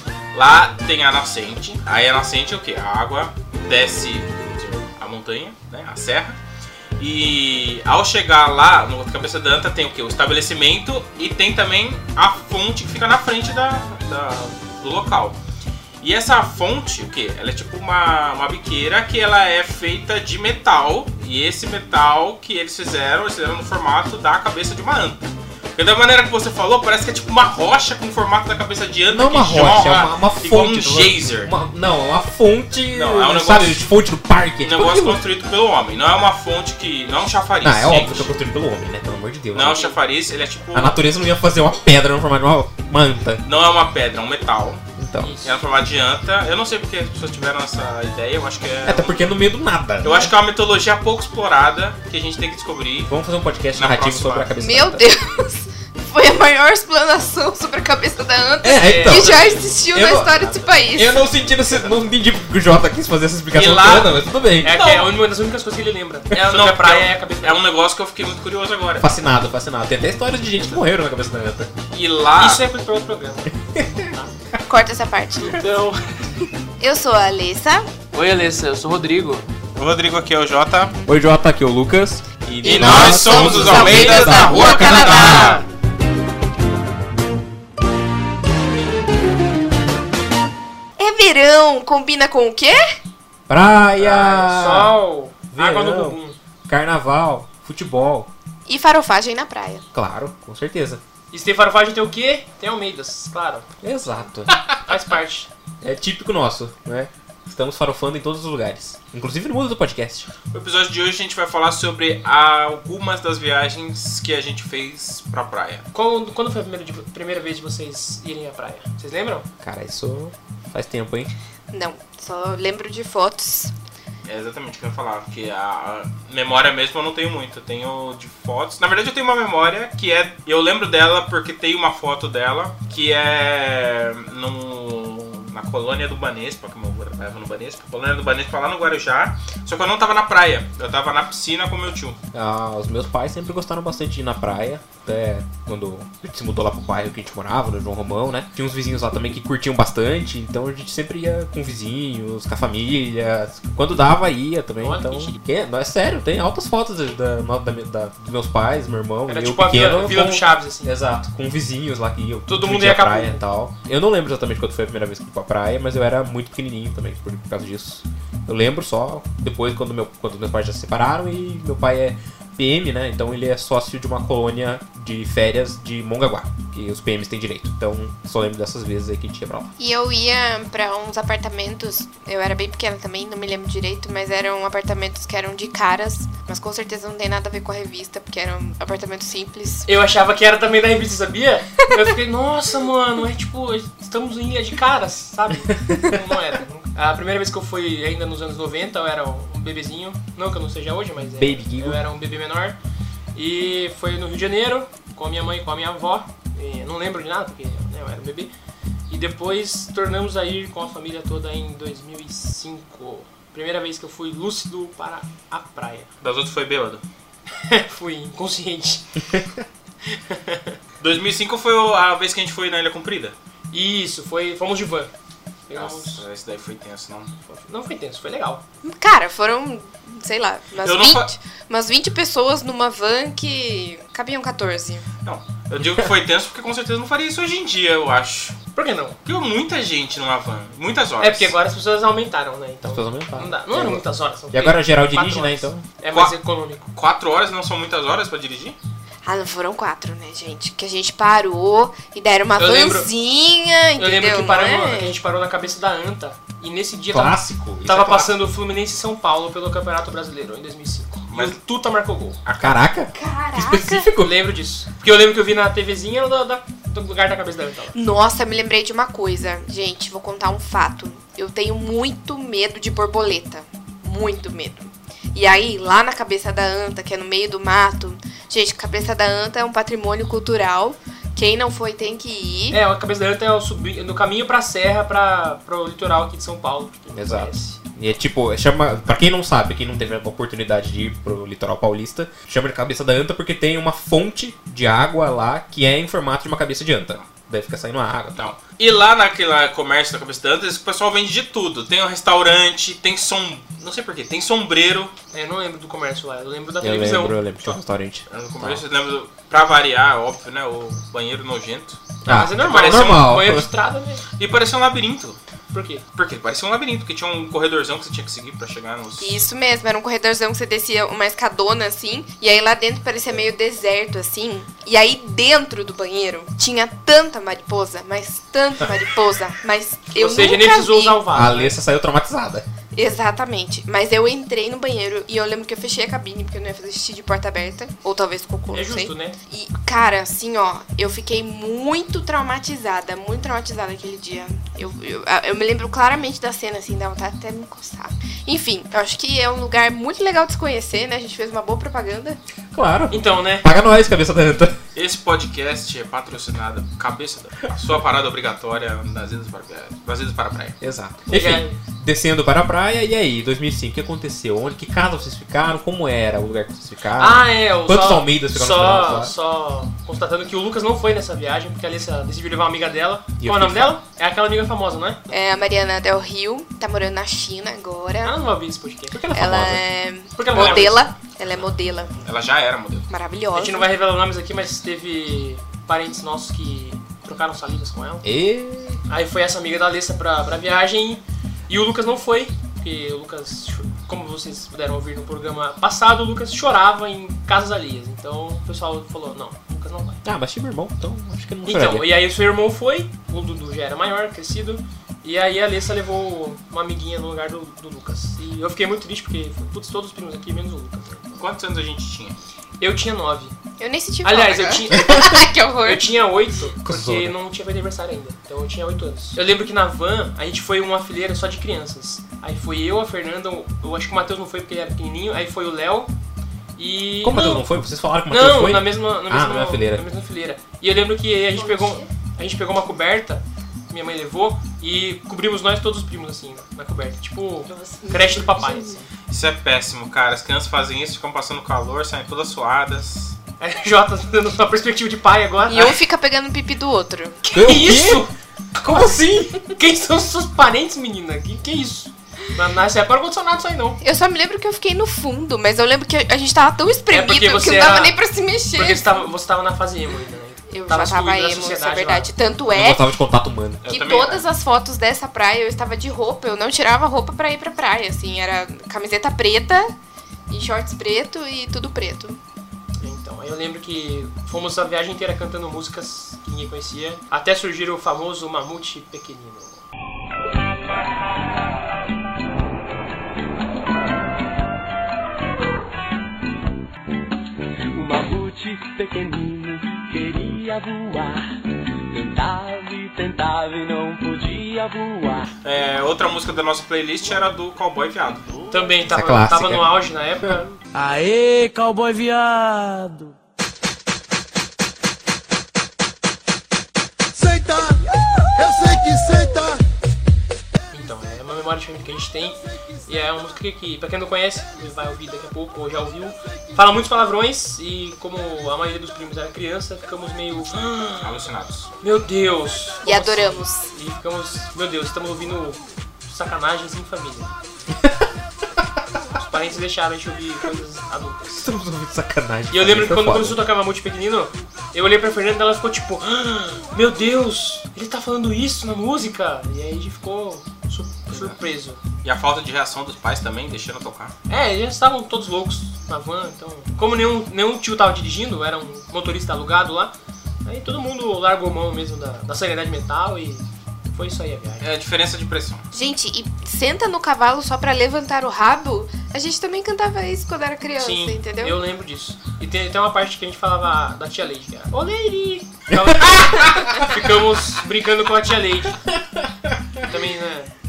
lá tem a nascente, aí a nascente é o quê? A água desce a montanha, né? A serra. E ao chegar lá no Cabeça Danta tem o quê? O estabelecimento e tem também a fonte que fica na frente da, da- do local. E essa fonte, o quê? Ela é tipo uma, uma biqueira que ela é feita de metal. E esse metal que eles fizeram, eles fizeram no formato da cabeça de uma anta. Porque da maneira que você falou, parece que é tipo uma rocha com o formato da cabeça de anta Não é que uma rocha, é jorra, uma, uma igual fonte. um geyser. Uma, não, é uma fonte. Não, é um Sabe, negócio- fonte do parque. Um tipo negócio aquilo. construído pelo homem, não é uma fonte que. Não é um chafariz. Não, é gente. óbvio que é construído pelo homem, né? Pelo amor de Deus. Não é um chafariz, ele é tipo. A natureza não ia fazer uma pedra no formato de uma manta. Não é uma pedra, é um metal. Então. É no formato de anta. Eu não sei porque as pessoas tiveram essa ideia, eu acho que é. Até porque é no meio do nada. Eu acho que é uma mitologia pouco explorada que a gente tem que descobrir. Vamos fazer um podcast Na narrativo próxima. sobre a cabeça da Meu anta. Deus! Foi a maior explanação sobre a cabeça da anta É, então. que já existiu eu na não- história desse país. Eu não senti nesse. Não entendi porque o Jota quis fazer essa explicação E lá- toda, mas tudo bem. É, É, Não. que é uma das únicas coisas que ele lembra. É Sobre não, a a praia é a cabeça É dela. um negócio que eu fiquei muito curioso agora. Fascinado, fascinado. Tem até histórias de gente que morreram na cabeça da anta. E lá. Isso é coisa pra outro programa. Corta essa parte. Então. Eu sou a Alessa. Oi, Alessa, eu sou o Rodrigo. O Rodrigo aqui é o Jota. Oi, Jota, aqui é o Lucas. E nós somos os Almeidas da Rua Canadá. É verão, combina com o quê? Praia! Sol, água no verão. bumbum. Carnaval, futebol. E farofagem na praia. Claro, com certeza. E se tem farofagem, tem o quê? Tem Almeidas, claro. Exato. Faz parte. é típico nosso, né? Estamos farofando em todos os lugares. Inclusive no mundo do podcast. No episódio de hoje a gente vai falar sobre algumas das viagens que a gente fez pra praia. Quando, quando foi a primeira, de- primeira vez de vocês irem à praia? Vocês lembram? Cara, isso faz tempo, hein? Não, só lembro de fotos. É exatamente o que eu ia falar, porque a memória mesmo eu não tenho muito. Eu tenho de fotos. Na verdade, eu tenho uma memória que é. Eu lembro dela porque tem uma foto dela que é. No, na colônia do Banespa, que meu avô trabalhava no Banespa. Colônia do Banespa lá no Guarujá. Só que eu não tava na praia, eu tava na piscina com meu tio. Ah, os meus pais sempre gostaram bastante de ir na praia. Até quando a gente se mudou lá pro bairro que a gente morava, no João Romão, né? Tinha uns vizinhos lá também que curtiam bastante. Então a gente sempre ia com vizinhos, com a família. Quando dava, ia também. Olha, então. que chique. É, não, é sério, tem altas fotos da, da- da- da- dos meus pais, meu irmão, Era eu tipo a pequeno. Vila, Vila com- do Chaves, assim. Exato, com vizinhos lá que eu Todo mundo ia pra acabar. praia e tal. Eu não lembro exatamente quando foi a primeira vez que eu fui pra praia, mas eu era muito pequenininho também por causa disso. Eu lembro só depois quando, meu, quando meus pais já se separaram e meu pai é PM, né? Então ele é sócio de uma colônia de férias de Mongaguá, que os PMs têm direito. Então só lembro dessas vezes aí que a gente ia pra lá. E eu ia pra uns apartamentos, eu era bem pequena também, não me lembro direito, mas eram apartamentos que eram de caras, mas com certeza não tem nada a ver com a revista, porque eram apartamentos simples. Eu achava que era também da revista, sabia? Eu fiquei, nossa, mano, é tipo, estamos em Ilha de Caras, sabe? Não era. A primeira vez que eu fui, ainda nos anos 90, eu era um bebezinho. Não que eu não seja hoje, mas é, Baby. eu era um bebê menor. E foi no Rio de Janeiro, com a minha mãe e com a minha avó. E eu não lembro de nada, porque né, eu era um bebê. E depois tornamos a ir com a família toda em 2005. Primeira vez que eu fui lúcido para a praia. Das outras foi bêbado. fui inconsciente. 2005 foi o- a vez que a gente foi na Ilha Comprida. Isso, foi, fomos de van. Pegamos- Nossa, esse daí foi tenso, não. Não foi intenso, foi legal. Cara, foram, sei lá, umas Eu não 20, fa- umas 20 pessoas numa van que cabiam 14. Não, eu digo que foi tenso porque com certeza eu não faria isso hoje em dia, eu acho. Por que não? Porque muita gente numa van, muitas horas. É porque agora as pessoas aumentaram, né? Então. As pessoas aumentaram. Não, dá, não eram muitas horas. são E agora geral quatro dirige, né? horas. Então. É mais econômico. Quatro horas não são muitas horas pra dirigir? Ah, não foram quatro, né, gente? Que a gente parou e daí era uma Eu lembro- vanzinha, Eu entendeu? lembro que, Não paramos, que a é? gente parou na cabeça da Anta. E nesse dia tava, Clássico. isso tava é clássico. passando o Fluminense e São Paulo pelo Campeonato Brasileiro em 2005. Mas- E o Tuta marcou gol. Caraca! Caraca! Eu lembro disso. Porque eu lembro que eu vi na TVzinha da- da- do lugar da cabeça da Anta. lá. Nossa, me lembrei de uma coisa. Gente, vou contar um fato. Eu tenho muito medo de borboleta. Muito medo. E aí, lá na Cabeça da Anta, que é no meio do mato, gente, Cabeça da Anta é um patrimônio cultural Quem não foi tem que ir. É, a Cabeça da Anta é o subir, no caminho pra serra, pra, pro litoral aqui de São Paulo. pra quem não Exato. conhece. E é tipo, chama. Pra quem não sabe, quem não teve a oportunidade de ir pro litoral paulista, chama de cabeça da anta porque tem uma fonte de água lá que é em formato de uma cabeça de anta. Deve ficar saindo a água. Então, e lá naquele comércio da Cabeça da Anta, o pessoal vende de tudo. Tem um restaurante, tem som... Não sei porquê, tem sombreiro. É, eu não lembro do comércio lá, eu lembro Então, da Eu televisão. lembro, eu lembro, tinha um restaurante. Era No É comércio, eu lembro, pra variar, óbvio, né? O banheiro nojento. Ah, Mas é normal, parecia um normal. banheiro de estrada, né? E parecia um labirinto. Por quê? Por quê? Parecia um labirinto, porque tinha um corredorzão que você tinha que seguir pra chegar nos... Isso mesmo, era um corredorzão que você descia uma escadona assim, e aí lá dentro parecia meio deserto assim. E aí dentro do banheiro tinha tanta mariposa, mas tanta mariposa, mas eu Ou seja, nunca nem precisou vi. usar o A vaso. né? Alessa saiu traumatizada. Exatamente, mas eu entrei no banheiro e eu lembro que eu fechei a cabine porque eu não ia fazer xixi de porta aberta, ou talvez cocô, É não sei. justo, né? E, cara, assim, ó, eu fiquei muito traumatizada, muito traumatizada aquele dia. Eu, eu, a- eu me lembro claramente da cena, assim, dá vontade até de me encostar. Enfim, eu acho que é um lugar muito legal de se conhecer, né? A gente fez uma boa propaganda. Claro. Então, né? Paga nós, cabeça da anta. Esse podcast é patrocinado Cabeça da Anta. Sua parada obrigatória nas idas para, nas idas para a praia. Exato. E Enfim, aí? descendo para a praia, e aí, 2005, o que aconteceu? Onde, que casa vocês ficaram? Como era o lugar que vocês ficaram? Ah, é, o Quantos só, Almeidas ficaram hospedados só, lá? só constatando que o Lucas não foi nessa viagem, porque a Alessa decidiu levar uma amiga dela. E Qual é eu o nome fui. dela? É aquela amiga famosa, não é? É, a Mariana Del Rio tá morando na China agora. Ela não vai ouvir esse podcast. Por que ela é Ela famosa? é Ah, tá Por que ela não é modela. Ela é modela. Ela já era modelo. A Maravilhosa. gente não vai revelar nomes aqui, mas teve parentes nossos que trocaram salivas com é ela. E... Aí foi essa amiga da Alessa pra, pra viagem e o Lucas não foi, porque o Lucas, cho- como vocês puderam ouvir no programa passado, o Lucas chorava em casas alheias. Então o pessoal falou, não, o Lucas não vai. Ah, mas tinha meu irmão, então acho que ele não Então, choraria. e aí o seu irmão foi, o Dudu já era maior, crescido, e aí a Alessa levou uma amiguinha no lugar do, do Lucas. E eu fiquei muito triste porque, putz, todos os primos aqui, menos o Lucas. Quantos anos a gente tinha? Eu tinha nove. Eu nem senti falta Aliás, eu agora. tinha, que horror. eu tinha oito, porque Cozona. não tinha feito aniversário ainda. Então eu tinha oito anos. Eu lembro que na van a gente foi uma fileira só de crianças. Aí foi eu, a Fernanda, o- eu acho que o Matheus não foi porque ele era pequenininho, aí foi o Léo e. Como Deus não foi? Vocês falaram que o Matheus Não, foi? na mesma, na, Ah, mesma, na mesma fileira. na mesma fileira. E eu lembro que a gente, Bom pegou, dia. a gente pegou uma coberta, minha mãe levou, e cobrimos nós todos os primos, assim, na coberta. Tipo, creche do papai. Assim. Isso é péssimo, cara. As crianças fazem isso, ficam passando calor, saem todas suadas. Aí o Jota É, dando uma perspectiva de pai agora. E um fica pegando o pipi do outro. Que Que isso? Como assim? Quem são seus parentes, menina? Que, que isso? Na, nessa época não aconteceu nada disso aí, não. Eu só me lembro que eu fiquei no fundo, mas eu lembro que a gente tava tão espremido É porque que você não dava era- nem pra se mexer. Porque você tava, você tava na fase emo ainda, né? Eu já tava excluído da emo, isso é sociedade verdade. lá. Tanto Eu não é gostava de contato humano. Eu que também, todas as fotos dessa praia eu estava de roupa, eu não tirava roupa pra ir pra praia, assim, era camiseta preta e shorts preto e tudo preto. Então, aí eu lembro que fomos a viagem inteira cantando músicas que ninguém conhecia, até surgir o famoso Mamute Pequenino. O mamute pequenino queria voar. Tentava e tentava e não podia voar. É, outra música da nossa playlist era do Cowboy Viado. Também é tava, clássica. tava no auge na época. Aê, cowboy viado! Senta, eu sei que senta. Então, é uma memória diferente que a gente tem. E é uma música que- que, pra quem não conhece, vai ouvir daqui a pouco ou já ouviu. Fala muitos palavrões e, como a maioria dos primos era criança, ficamos meio. "Ah, Alucinados. Meu Deus! E como adoramos. assim?" E ficamos. Meu Deus, estamos ouvindo sacanagens em família. Os parentes deixaram a gente ouvir coisas adultas. Estamos ouvindo sacanagem. E eu lembro que quando começou começou a tocar Mamute Pequenino, eu olhei pra Fernanda e ela ficou tipo, "Ah, meu Deus, ele tá falando isso na música? E aí a gente ficou sur- surpreso. E a falta de reação dos pais também, deixando tocar. É, eles estavam todos loucos na van, então. Como nenhum, nenhum tio tava dirigindo, era um motorista alugado lá, aí todo mundo largou mão mesmo da, da sanidade mental e foi isso aí a viagem. É a diferença de pressão. Gente, e senta no cavalo só pra levantar o rabo? A gente também cantava isso quando era criança, Sim, entendeu? eu lembro disso. E tem, tem uma parte que a gente falava da tia Lady, que era, Ô Lady! Ficava- Ficamos brincando com a tia Lady. Também, né?